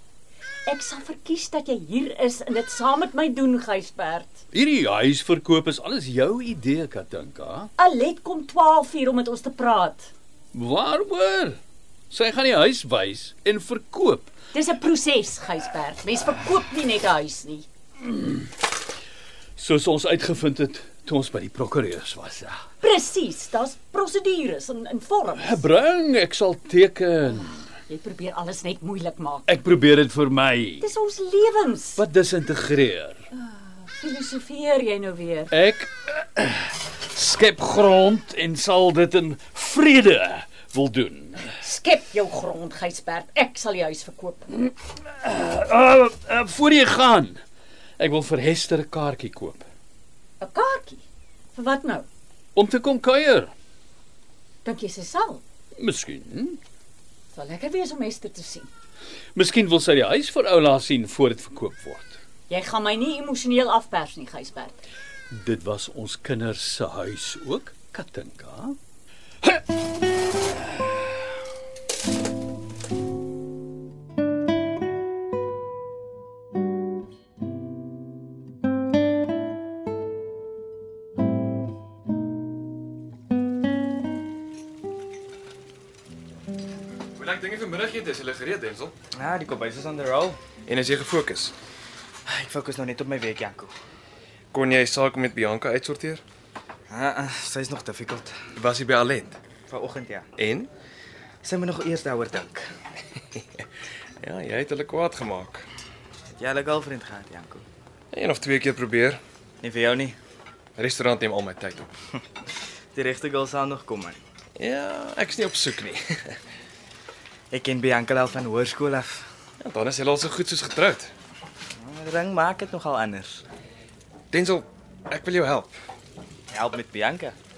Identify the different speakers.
Speaker 1: Ek sal verkies dat jy hier is en dit saam met my doen, Gysbert.
Speaker 2: Hierdie huisverkoop is alles jou idee, Katinka.
Speaker 1: Alet kom 12 uur om met ons te praat.
Speaker 2: Waaroor? Sy gaan die huis wys en verkoop.
Speaker 1: Dis 'n proses, Gysbert. Mens verkoop nie net 'n huis nie.
Speaker 2: Soos ons uitgevind het toe ons by die prokureurs was. Ja.
Speaker 1: Presies, daar's prosedures en en vorms.
Speaker 2: Bring, ek sal teken.
Speaker 1: Jy probeer alles net moeilik maak.
Speaker 2: Ek probeer dit vir my.
Speaker 1: Dis ons lewens.
Speaker 2: Wat disintegreer?
Speaker 1: filosofeer jy nou weer?
Speaker 2: Ek skep grond en sal dit in vrede wil doen.
Speaker 1: Skep jou grond, Gysbert. Ek sal die huis verkoop.
Speaker 2: Uh, uh voor jy gaan. Ek wil vir Hester 'n kaartjie koop
Speaker 1: 'n Kaartjie. Vir wat nou?
Speaker 2: om te kom kuier.
Speaker 1: Dink jy sy sal?
Speaker 2: Miskien.
Speaker 1: Dit sal lekker wees om Esther te sien.
Speaker 2: Miskien wil sy die huis vir Oula sien voor dit verkoop word.
Speaker 1: Jy gaan my nie emosioneel afpers nie, Gysbert.
Speaker 2: Dit was ons kinders se huis ook, Katinka.
Speaker 3: Hoe lank dink jy vanmiddagete is hulle gereed, Denzel?
Speaker 4: Ja, die kombuis is on the roll.
Speaker 3: En as jy gefokus,
Speaker 4: Ek fokus nou net op my werk, Janko.
Speaker 3: kon jy saak met Bianca uitsorteer?
Speaker 4: Ah, ah, sy's nog difficult.
Speaker 3: Was jy by Alent?
Speaker 4: Vanoggend ja.
Speaker 3: En?
Speaker 4: Sy moet nog eers daaroor dink.
Speaker 3: Ja, jy het hulle kwaad gemaak.
Speaker 4: Het jy 'n girlfriend gehad, Janko?
Speaker 3: Een of twee keer probeer.
Speaker 4: Nee vir jou nie.
Speaker 3: Restaurant neem al my tyd op.
Speaker 4: Die regte girl sal nog kom man.
Speaker 3: Ja, ek's nie op soek nie.
Speaker 4: Ek ken Bianca al van hoërskool af.
Speaker 3: Ja, dan is hulle al so goed soos getroud.
Speaker 4: ring maak dit nogal anders.
Speaker 3: Denzel, ek wil jou help.
Speaker 4: Help met Bianca.